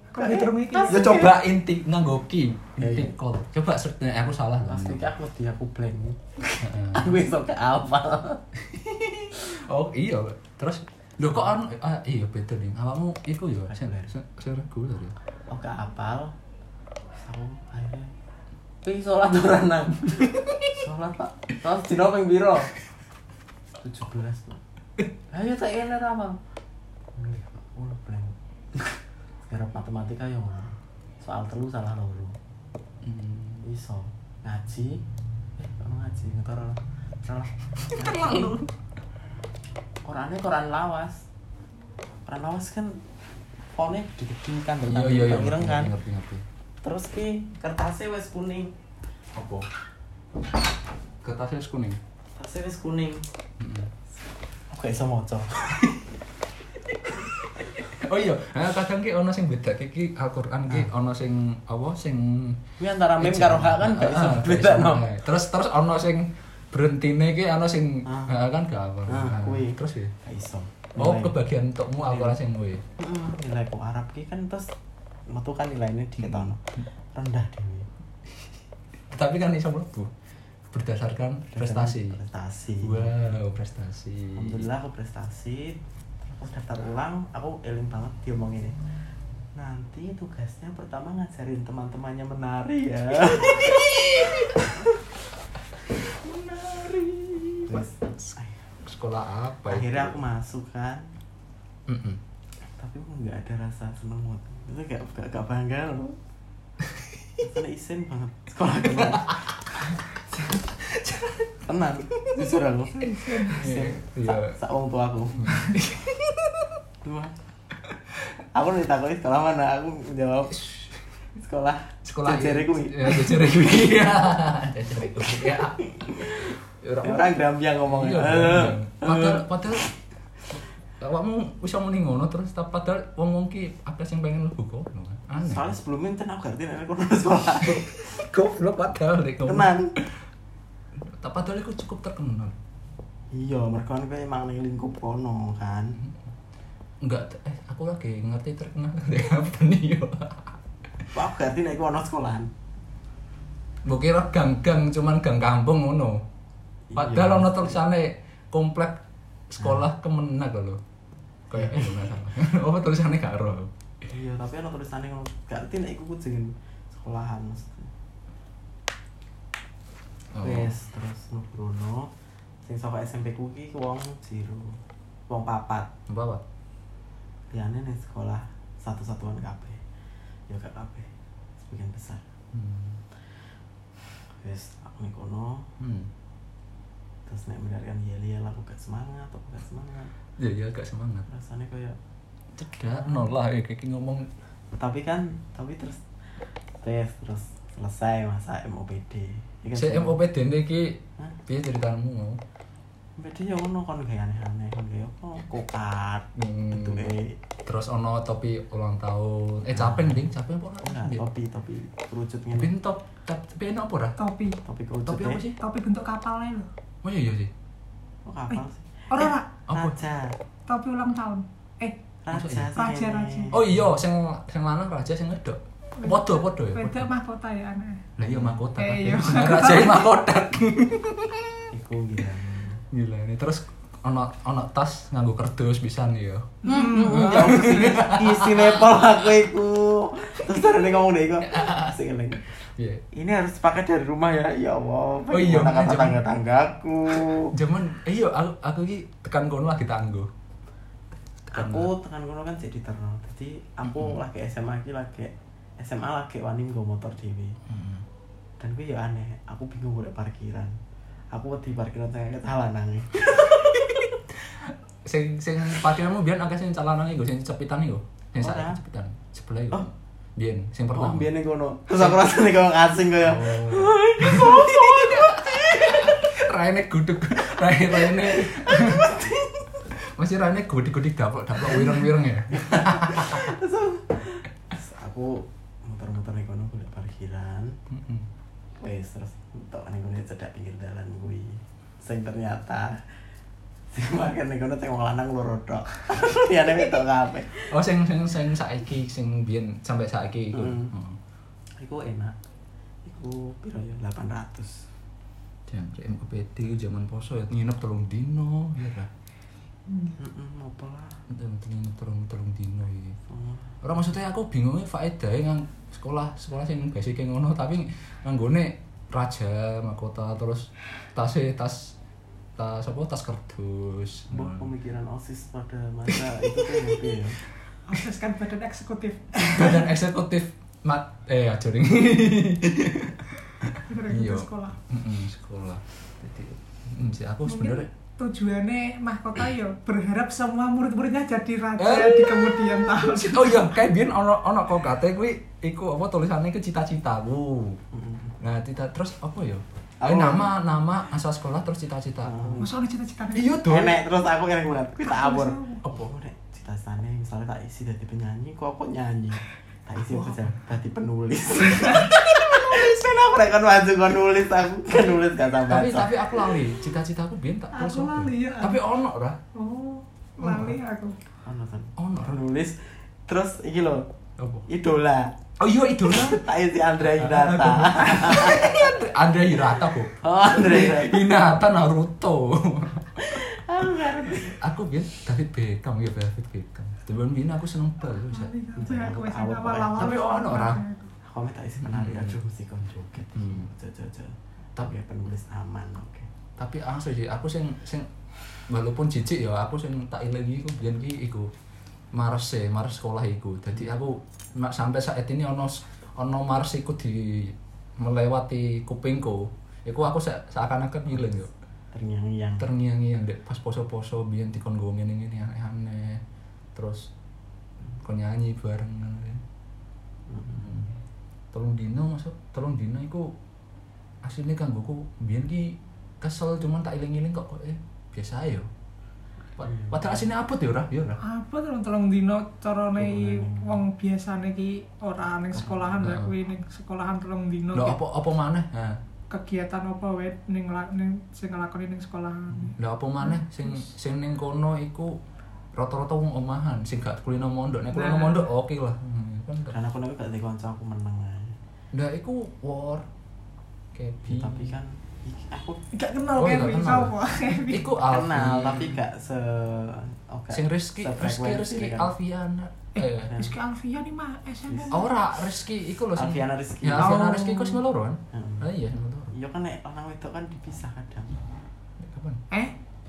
Kok Eh, diterung iki? Ya coba inti nganggo ki. Ya, iya. Intikal. Coba search nek aku salah kan. pasti aku dia aku blank aku iso ke apa Oh, iya. Terus Lho kok anu ah, iya beda nih. Awakmu iku ya sing sing sing reguler ya. aku ke Oh, apal sama akhirnya tapi sholat orang nang sholat pak terus dino ping biro tujuh belas pak ayo iya, tak ini apa Nggih, Pak. Ngono blank sekarang matematika yang soal telu salah loro Hmm. iso ngaji eh kok ngaji ngetor lah terlalu korannya koran lawas koran lawas kan fontnya gede-gede kan Iya iya iya. ireng kan Ngerti ngerti. terus ki kertasnya wes kuning Apa? Kertasnya wis kuning. kertasnya wes kuning Heeh. oke iso moco Oh iya, nah, kadang ki ono sing beda ki Al-Qur'an ki ono sing apa sing ini antara meme karo hak kan gak iso Ah, ah, beda iso. no Terus terus ono sing berhentine ki ono sing ah, Ah. kan gak apa. Ah, Ah, Iya. kui. Terus ya. gak iso Oh, Nilai- kebagian untukmu Al-Qur'an sing kuwi. Mm, nilai ku Arab ki kan terus metu kan nilainya diketono rendah dewi Tapi kan iso mlebu berdasarkan prestasi. prestasi Wow, prestasi. Alhamdulillah aku prestasi Terus daftar ulang, aku eling banget diomong ini Nanti tugasnya pertama ngajarin teman-temannya menari ya Menari Mas, Sekolah apa itu? Akhirnya aku masuk kan Mm-mm. Tapi aku nggak ada rasa seneng banget Itu gak, gak, gak bangga loh Rasanya isin banget Sekolah kemarin Tenang, jujur aku Isin, Iya. Sa- sak wong tua aku dua aku ditakoni sekolah mana aku jawab sekolah Sekolah jere kuwi Ya, jejere kuwi. Iya, Jejere kuwi. Ya. Ora orang grambiang ngomongnya Iya, Eh, Padahal padahal awakmu bisa muni ngono terus tapi padahal wong wong ki akeh sing pengen mlebu kono. kan. Aneh. soalnya sebelumnya kan aku ngerti nek aku nang sekolah goblok padahal nek kono. tenan Tapi padahal iku cukup terkenal. iya mergo aku emang ning lingkup kono kan Enggak eh aku lagi ngerti terkenal dari apa nih yo. aku ngerti nek aku ono sekolahan Mbok kira gang-gang cuman gang kampung ngono. Padahal Iya. ono tulisane komplek sekolah kemenang lho. Kayak eh bener salah. Apa tulisannya gak ero. iya tapi ono tulisannya ngono gak ngerti nek aku jeneng sekolahan maksudnya Oh. Wes, terus Nugrono sing saka SMP ku ki wong jero. Wong papat. Bapak. Liyane ning sekolah satu-satuan kabeh. Ya gak kabeh. Sebagian besar. Hmm. Wes, aku ning kono Hmm. terus nek mendengarkan yel-yel aku gak semangat, aku gak semangat. Ya ya agak semangat. Rasanya kayak cedak nolah ya kayak ngomong tapi kan tapi terus tes terus selesai masa MOPD. Ya kan, saya semua- MOPD ini ki Hah? dia ceritamu Beda ya ono kon gaya aneh-aneh kon gaya apa? Kokat. Hmm. Bentuke Terus ono topi ulang tahun. Eh capeng ding, capeng apa ora? enggak topi topi kerucut Bin ngene. top, cap- tapi enak apa ora? topi Topi kerucut. Topi apa eh. sih? topi bentuk kapalnya loh Oh iya iya sih. Kok kapal Eh. sih? ora ora Apa? Raja. topi ulang tahun eh Masuk ya? Raja. sih, Raja, ini. raja. Oh iya, sing sing lanang raja sing wedok. Podo podo ya. beda podo. mahkota ya aneh Lah iya mahkota. Eh, tapi iya. Raja ini mahkota. Iku gila. Gila ini terus ono ono tas nganggo kerdus pisan ya. Isi nepal aku iku. Terus tarane ngomong deh iku. Sing eling. Iya. Ini harus pakai dari rumah ya. Ya Allah. Oh iya, kata jangan. tangga tanggaku. Jaman eh iya aku aku iki tekan kono lagi tanggo. aku tekan kono kan jadi terno. Jadi aku lagi SMA iki lagi SMA lagi wani nggo motor dhewe. Hmm. Dan gue ya aneh, aku bingung golek parkiran. Aku di parkiran saya ketalan nangis. Sing sing pacarmu biyen akeh sing calanang iku sing cepitan iku. Sing sak Ora. cepitan. Sebelah iku. Oh. Biyen sing Oh, pertama. biyen kono. Terus aku rasane kok asing kaya. Oh. Raine gudeg, raine raine. Masih raine gudeg-gudeg daplok-daplok wireng-wireng ya. Terus aku- terus aku muter-muter ning kono golek parkiran. Mm-mm. Wes terus tok ning kono cedak pinggir dalan kuwi. Sing ternyata sing makan ning kono sing wong lanang loro tok. Liyane wedok kabeh. Oh, sing sing sing saiki sing biyen sampai saiki iku. Mm. Heeh. Iku enak. Iku piro ya 800. Jangkrik MKPD zaman poso ya nginep telung dino ya ta. Heeh, opo lah. Nginep telung telung dino iki. Oh. Ora maksudnya aku bingungnya faedahe nang sekolah sekolah sing basic e ngono tapi nganggone raja mahkota terus tasnya tas tas apa tas kerdus. Mbah pemikiran OSIS pada masa itu tuh ngerti ya. akses kan badan eksekutif Badan eksekutif mat eh ajarin. Iya. Itu sekolah Mm-mm, sekolah. Jadi mm, sih aku mungkin sebenarnya tujuannya mahkota ya berharap semua murid-muridnya jadi raja Alah. di kemudian tahun Oh iya, kayak biyen ono ono kok kate kuwi iku apa tulisannya ke cita-citaku. Mm-mm. Nah, cita terus apa ya? Apa? Eh, nama nama asal sekolah terus cita-citaku. Oh. Masa ada cita-cita Iya tuh. Enek terus aku yang ngeliat, kita abur. Apa? Apa nek cita-citane misalnya tak isi dadi penyanyi, kok aku nyanyi. Tak isi apa jan dadi penulis. Sen aku rek kon maju kon nulis aku kan nulis gak tambah. Tapi tapi aku lali, cita-citaku biyen tak terus. Aku apa? lali, ya. Tapi ono ora? oh lali aku ono kan. Ono ora? Penulis terus iki lho, Apa? idola. Oh iya idola. Tak isi Andra Hinata. Andra Hirata kok. Oh, Andra Hirata. Hinata Naruto. Aku gak ngerti. aku biyen David Beckham ya David Beckham. Cuman biyen aku seneng bal bisa. lali aku aku masih awal-awal Tapi oh, ono ora? Aku ame tak isi penari Hmm. aduh mesti kon joget. Hmm. Jojo-jojo. Tapi- Tapi ya penulis aman oke. tapi asli sih aku sing sing walaupun jijik ya aku sing tak ilangi iku biyen ki iku Mars sih Mars sekolah iku jadi aku ma- sampai saat ini ono s- ono Mars iku di melewati kupingku iku aku se seakan-akan ngiling yo Terngiang-ngiang. terngiang-ngiang dek pas poso-poso biyen dikon nggo ngene ngene aneh-aneh terus kon nyanyi bareng kan. Mm-mm. telung dino masuk telung dino iku aslinya kanggoku biyen ki kesel cuman tak iling-iling kok kok eh biasa ae yo Pa- Iya. padahal aslinya abot ya ora ya ora apa tolong tolong dino carane Turunane. wong biasane ki ora ning sekolahan lek kuwi ning sekolahan tolong dino lho ki Nah. apa apa maneh ha kegiatan apa wae ning la- ning sing nglakoni ning sekolahan lho apa maneh sing sing ning kono iku rata-rata wong omahan sing gak kulino mondok nek kulino Nah. mondok oke lah Hmm, kan gak- Dan aku nek gak dikonco aku meneng aja. ndak iku war kebi Tapi kan iki- aku gak kenal Oh, kan gak iki kenal. sapa iku Alfi kenal tapi gak se oh, gak sing Rizky Rizky sefrekuensi Rizky kan. Alfiana eh Oh, Rizky Alfian iki mah SMA ora Rizky iku lho sing- Alfiana Rizky. ya Alfiana Oh. Rizky iku sing loro kan Hmm. Ah iya, sama Toro. Iya kan nek orang wedok kan dipisah kadang. Kapan? eh